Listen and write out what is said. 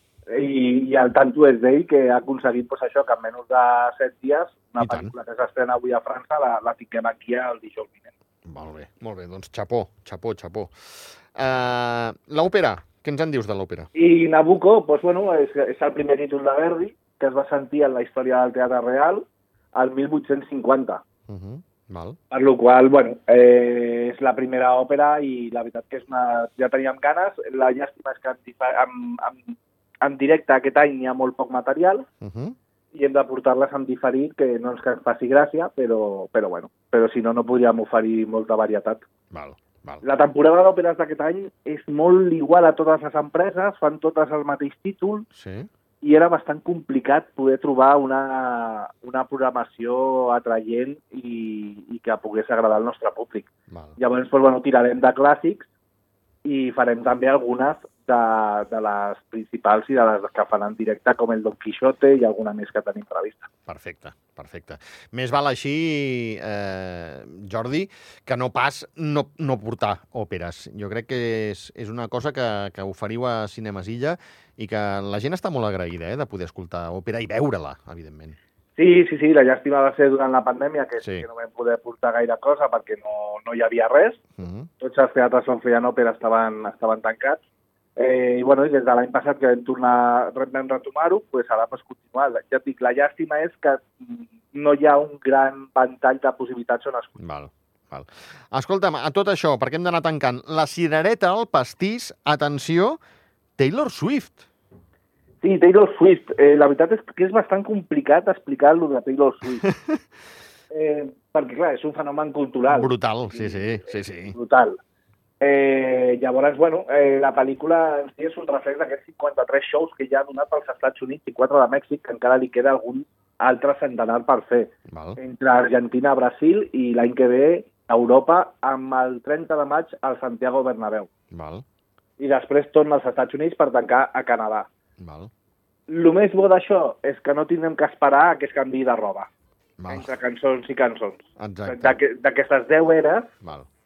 i, i el tanto és d'ell que ha aconseguit pues, això, que en menys de set dies I una tant. pel·lícula que s'estrena avui a França la, la tinguem aquí el dijous vinent. Molt bé, molt bé. Doncs xapó, xapó, xapó. Uh, l'òpera, què ens en dius de l'òpera? I Nabucco, pues, bueno, és, és el primer títol de Verdi que es va sentir en la història del Teatre Real al 1850. Uh -huh. Val. Per la qual bueno, eh, és la primera òpera i la veritat que és una... ja teníem ganes. La llàstima és que en, difa- en, en, en directe aquest any hi ha molt poc material Uh -huh. i hem de portar-les en diferit, que no ens que ens faci gràcia, però, però bueno, però si no, no podríem oferir molta varietat. Val, val. La temporada d'òperes d'aquest any és molt igual a totes les empreses, fan totes el mateix títol, Sí? i era bastant complicat poder trobar una, una programació atraient i, i que pogués agradar al nostre públic. Val. Llavors, doncs, bueno, tirarem de clàssics i farem també algunes de, de les principals i de les que fan en directe, com el Don Quixote i alguna més que tenim prevista. Perfecte, perfecte. Més val així, eh, Jordi, que no pas no, no portar òperes. Jo crec que és, és una cosa que, que oferiu a Cinemes Illa i que la gent està molt agraïda eh, de poder escoltar òpera i veure-la, evidentment. Sí, sí, sí, la llàstima va ser durant la pandèmia que, Sí. sí. que no vam poder portar gaire cosa perquè no, no hi havia res. Mhm. Tots els teatres on feien òpera estaven, estaven tancats. Eh, I bueno, i des de l'any passat que vam, tornar, vam retomar-ho, pues ara pues, continuar. Ja et dic, la llàstima és que mm, no hi ha un gran ventall de possibilitats on escollir. Val, val. Escolta'm, a tot això, perquè hem d'anar tancant, la cirereta, el pastís, atenció, Taylor Swift. Sí, Taylor Swift. Eh, la veritat és que és bastant complicat explicar lo de Taylor Swift. eh, perquè, clar, és un fenomen cultural. Brutal, Oh, sí, sí, sí, sí. Eh, Brutal. Eh, llavors, bueno, eh, la pel·lícula en si és un reflex d'aquests 53 shows que ja ha donat als Estats Units i 4 de Mèxic, que encara li queda algun altre centenar per fer. Val. Entre Argentina, Brasil i l'any que ve Europa amb el 30 de maig al Santiago Bernabéu. Val. i després torna als Estats Units per tancar a Canadà. Val. El més bo d'això és que no tindrem que esperar a que es canviï de roba. Val. Entre cançons i cançons. Exacte. D'aqu- D'aquestes 10 eres, Val.